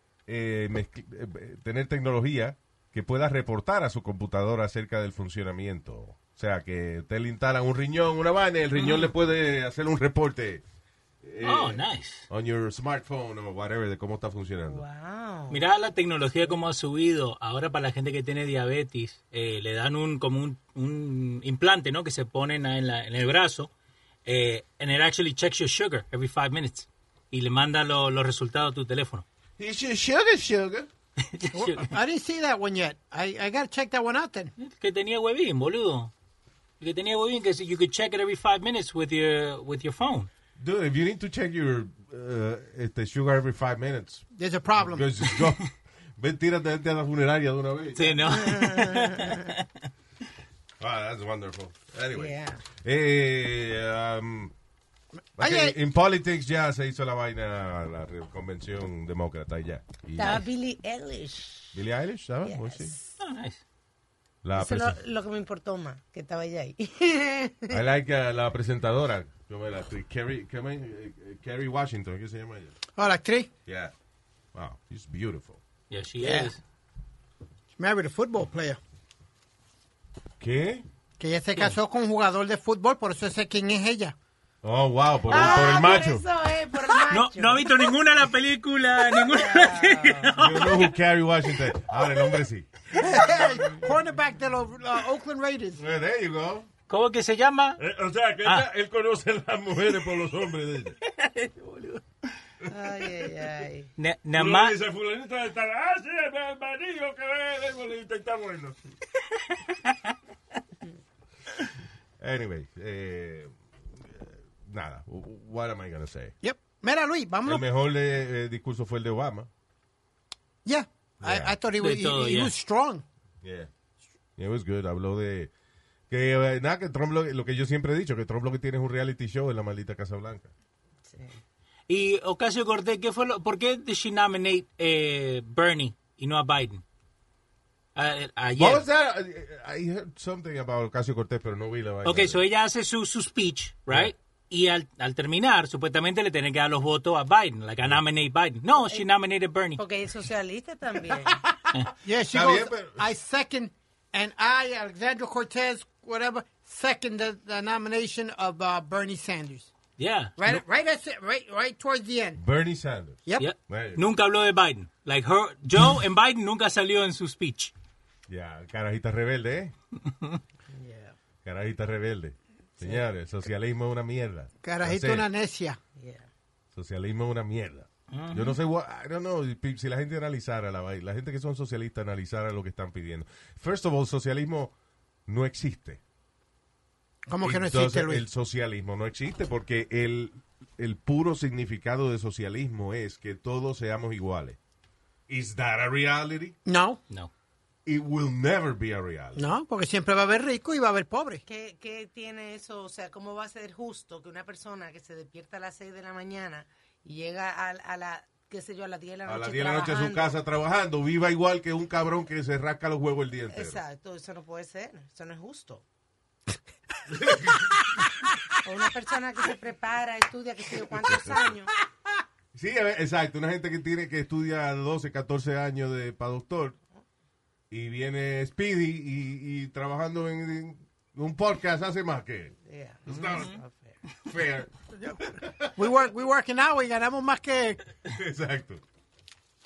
eh, mezcl- eh, eh, tener tecnología que pueda reportar a su computadora acerca del funcionamiento. O sea, que te le instalan un riñón, una vaina, y el riñón le puede hacer un reporte. eh, Oh, nice. On your smartphone o whatever, de cómo está funcionando. Wow. Mirá la tecnología como ha subido. Ahora para la gente que tiene diabetes, eh, le dan un como un, un implante, ¿no? Que se ponen en, la- en el brazo. Eh, and it actually checks your sugar every five minutes. Y le manda lo- los resultados a tu teléfono. Sugar, sugar. Sugar. I didn't see that one yet. I, I gotta check that one out then. que tenía huevín, boludo. Que tenía huevín que si- you could check it every five minutes with your with your phone. Dude, if you need to check your uh, este, sugar every five minutes, There's a problem. Because it's gone. Ven, tírate vete a la funeraria de una vez. Sí, ¿no? Ah, that's wonderful. Anyway. Yeah. Eh, um, Ay, okay, ay. in politics ya se hizo la vaina, la re- convención demócrata y ya. Y Estaba Billie Eilish. Billie Eilish, ¿sabes? Yes. Oh, sí. Oh, nice. La, Eso es lo, presen- lo que me importó más, que estaba ella ahí. I like uh, la presentadora. Yo me la actriz Kerry, ¿cómo es? Eh, eh, Kerry Washington, ¿qué se llama ella? Oh, la actriz. Yeah. Wow, she's beautiful. Yeah, she Yeah. is. She married a football player. ¿Qué? Que ella se casó con un jugador de fútbol, por eso sé quién es ella. Oh, wow, por, Ah, por el macho. Por eso es, por el macho. No, no ha visto ninguna de las películas, ninguna de las series. You know who Kerry Washington. Ahora el hombre sí. Cornerback de los uh, Oakland Raiders. Well, there you go. ¿Cómo que se llama? Eh, o sea, que Ah. ella- él conoce a las mujeres por los hombres de ella. Ay, ay, ay. Na- Uno Nada más. dice, fulanito de tal, ah, sí, el el marido que ve, es bonito y está bueno. Anyway, eh, nada. What am I gonna say? Yep. Mira, Luis, El vámonos. mejor eh, eh, discurso fue el de Obama. Yeah. I, I thought he was, De he, todo, he yeah. was strong. Yeah. It was good. Habló de que eh, nada que Trump lo, lo que yo siempre he dicho que Trump lo que tiene es un reality show en la maldita Casa Blanca. Y Ocasio Cortés, ¿qué fue lo, ¿por qué did she nominate eh, Bernie y no a Biden? A- What ayer. was that? eh, I, I heard something about Ocasio Cortés, pero no vi la vaina. Ok, so ella hace su, su speech, Yeah. right? Y al, al terminar, supuestamente le tienen que dar los votos a Biden, like I nominate Biden. No, she nominated Bernie. Porque es socialista también. Yeah, she Está goes, bien, pero- I second, and I, Alexandra Cortez, whatever, second the, the nomination of uh, Bernie Sanders. Yeah. Right, right, at, right, right towards the end. Bernie Sanders. Yep. Yeah. Right. Nunca habló de Biden. Like her, Joe and Biden nunca salió en su speech. Ya, carajita rebelde, ¿eh? Yeah, Carajita rebelde. Señores, el socialismo es una mierda. Carajito Entonces, una necia. yeah. Socialismo es una mierda. Yo no sé, wha- I don't know, pi- si la gente analizara, la, vai- la gente que son socialistas analizara lo que están pidiendo. First of all, socialismo no existe. ¿Cómo que no Entonces, existe, El Luis? socialismo no existe porque el, el puro significado de socialismo es que todos seamos iguales. Is that a reality? No, No. It will never be a reality. no, porque siempre va a haber rico y va a haber pobre. ¿Qué, ¿Qué tiene eso? O sea, ¿cómo va a ser justo que una persona que se despierta a las 6 de la mañana y llega a, a la, qué sé yo, a las 10 de la noche A las 10 de la noche en su trabajando? casa trabajando, viva igual que un cabrón que se rasca los huevos el día entero. Exacto, eso no puede ser, eso no es justo. o una persona que se prepara, estudia, que sé yo cuántos años. Sí, a ver, exacto. Una gente que tiene que estudia 12, 14 años de para doctor y viene Speedy y, y trabajando en, en un podcast hace más que él. Yeah. It's not not Ah, fair. fair. We work, we work an hour y ganamos más que... Exacto.